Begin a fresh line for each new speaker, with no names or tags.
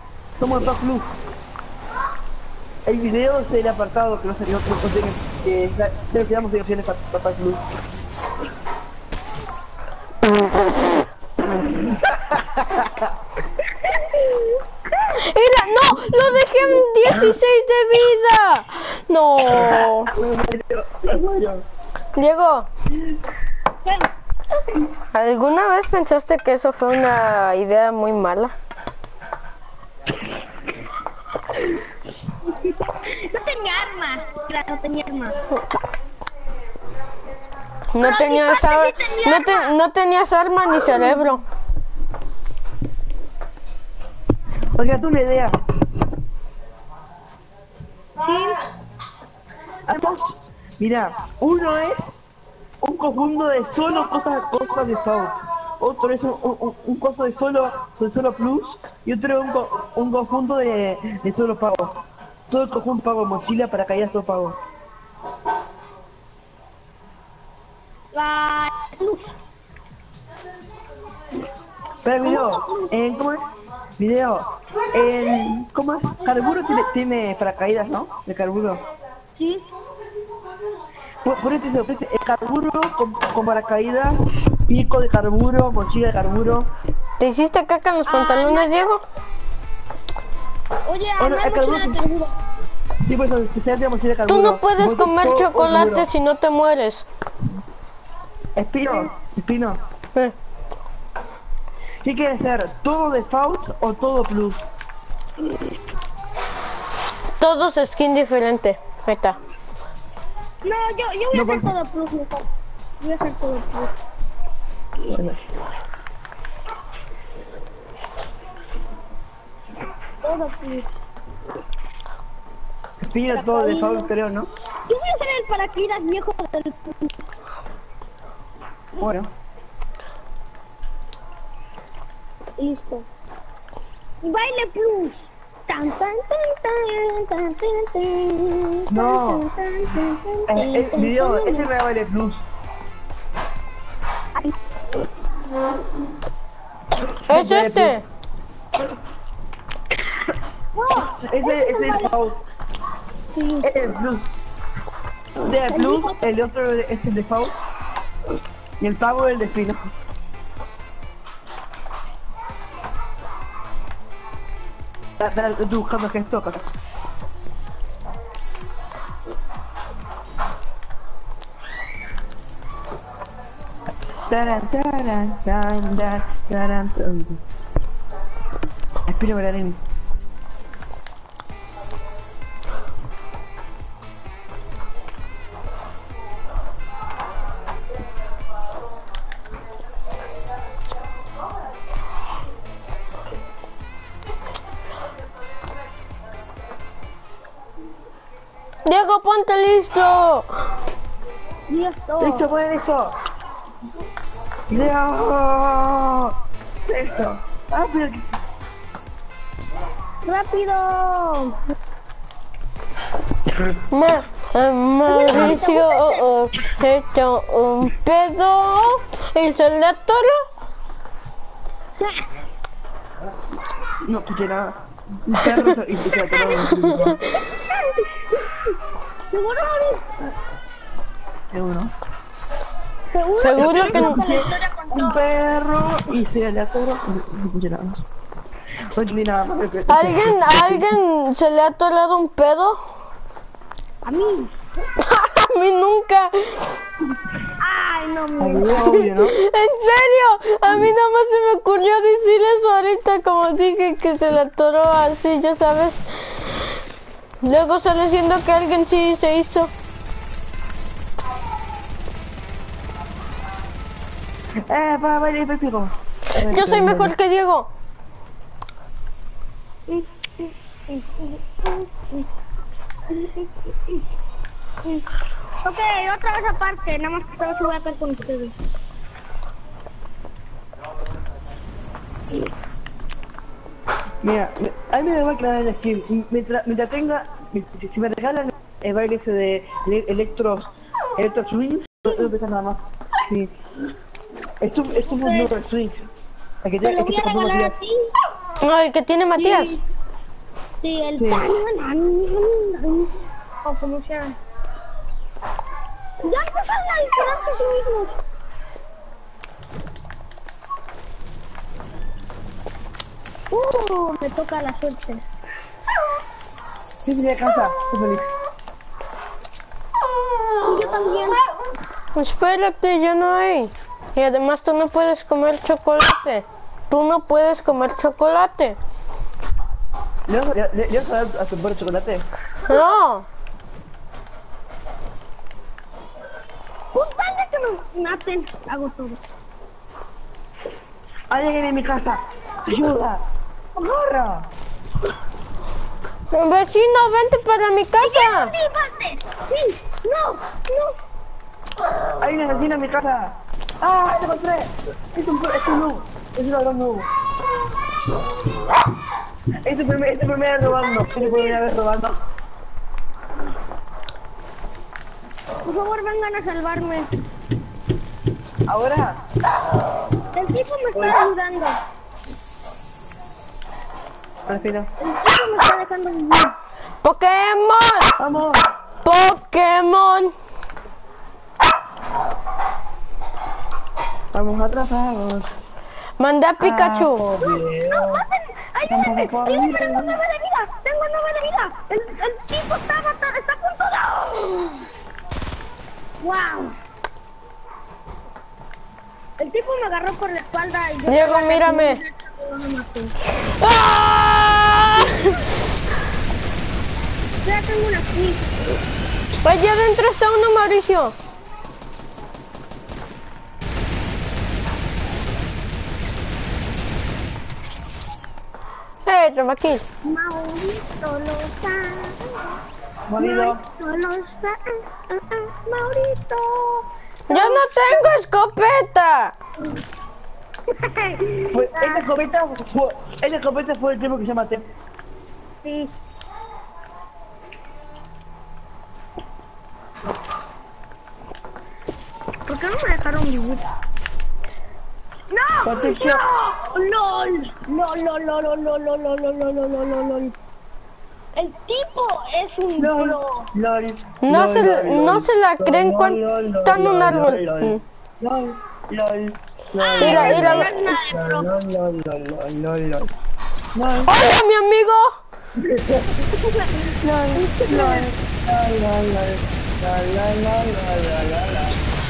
Somos Pac Hay videos del apartado que no salió que que quedamos opciones para Pac
Era, no, lo dejé en 16 de vida. No. Diego. ¿Alguna vez pensaste que eso fue una idea muy mala?
No tenía armas, claro, tenía armas.
No
tenía
no,
arma.
no tenías arma ni cerebro.
Oiga, tú una idea. Mira, uno es un conjunto de solo cosas, cosas de pago Otro es un, un, coso de solo, de solo plus y otro un, un conjunto de, solo pago. Todo el conjunto pago, mochila, para solo pago.
La luz.
Pero video, eh, ¿cómo es? Video, eh, ¿cómo es? Carburo tiene, para paracaídas, ¿no? De carburo.
Sí.
Por, por eso el carburo con, con, paracaídas, pico de carburo, mochila de carburo.
¿Te hiciste caca en los ah, pantalones, Diego?
Oye, de carburo.
Sí, pues especial de mochila de carburo.
Tú no puedes comer chocolate si no te mueres.
Espino, espino.
Eh.
¿Qué quieres ser? ¿Todo default o todo plus?
Todos skin diferente. Ahí
no, yo, yo voy a hacer todo plus mejor. Voy a hacer todo plus. Todo plus.
Pilla todo de favor, creo, ¿no?
Yo voy a hacer el paraquedas viejo del
Bueno.
Listo. Baile plus.
No. Eh, eh,
tan eh,
ese vale plus.
Es este.
Ese es el
Sí.
Es el De el otro es el Y el pago de destino. Dale, educame que toca. Taran, taran, taran, taran, taran. Espero ver
Diego, ponte listo.
Listo.
Listo, pues, listo. Diego. Listo.
Rápido.
Rápido. Mauricio oh, un pedo y soldado toro!
No quiere nada perro y
Seguro,
Seguro.
Seguro,
Seguro que,
Un perro y se le Pues mira,
¿Alguien, ¿Alguien se le ha atorado un pedo?
A mí.
A mí nunca.
Ay, no me.
en serio, a mí nada más se me ocurrió decir eso ahorita, como dije que se la atoró así, ya sabes. Luego sale siendo que alguien sí se hizo.
Eh, va
Yo soy mejor que Diego.
Ok, otra vez aparte, nada más que todo vez voy a hacer con ustedes.
Mira, a mí me va a aclarar la skin. Mientras, tenga, si me regalan el baile ese de Electros, Electros Swings, no tengo nada más. Sí. Esto, esto es un electro Swings. que,
te,
el que Matías.
No,
el que tiene Matías.
Sí, el o como sea. Ya empezaron a dispararse a sí mismos. Uh, me toca la suerte.
Sí, sí, casa estoy feliz.
Yo también.
Espérate, pues ya no hay. Y además tú no puedes comer chocolate. Tú no puedes comer chocolate.
Yo, ya ya le, a, chocolate?
No.
balde pues que me maten, hago todo.
Alguien en mi casa. Ayuda. Un
Vecino, vente para mi casa.
Sí, sí, no, no.
Hay un vecino en mi casa. ¡Ah! ¡Te Es un, es un Es un ladrón Es este este robando. Es este robando.
Por favor, vengan a salvarme.
Ahora.
El tipo me está ayudando. El tipo me está dejando vivir.
¡Pokémon!
¡Vamos!
¡Pokémon!
Vamos atrapados.
¡Manda a Pikachu.
Ah, no, no, maten. Ayúdenme. tengo nueva de vida. Tengo nueva de vida. El, tipo está, está, está apuntado! ¡Wow! El tipo me agarró por la espalda y yo...
Diego, mírame. ¡Ah!
Ya tengo una Pues
Allá adentro está uno, Mauricio. Eh, hey,
Mauricio lo sabe no eh, eh, Maurito.
Yo no tengo escopeta.
Pues escopeta fue, escopeta fue el tiempo que se maté.
Sí. ¿Por qué no me dejaron ¡No! no, no, no, no, no, no, no, no, no, no, no! El tipo es un
no, se, no se la creen cuando están un árbol. ¡Hola, mi amigo!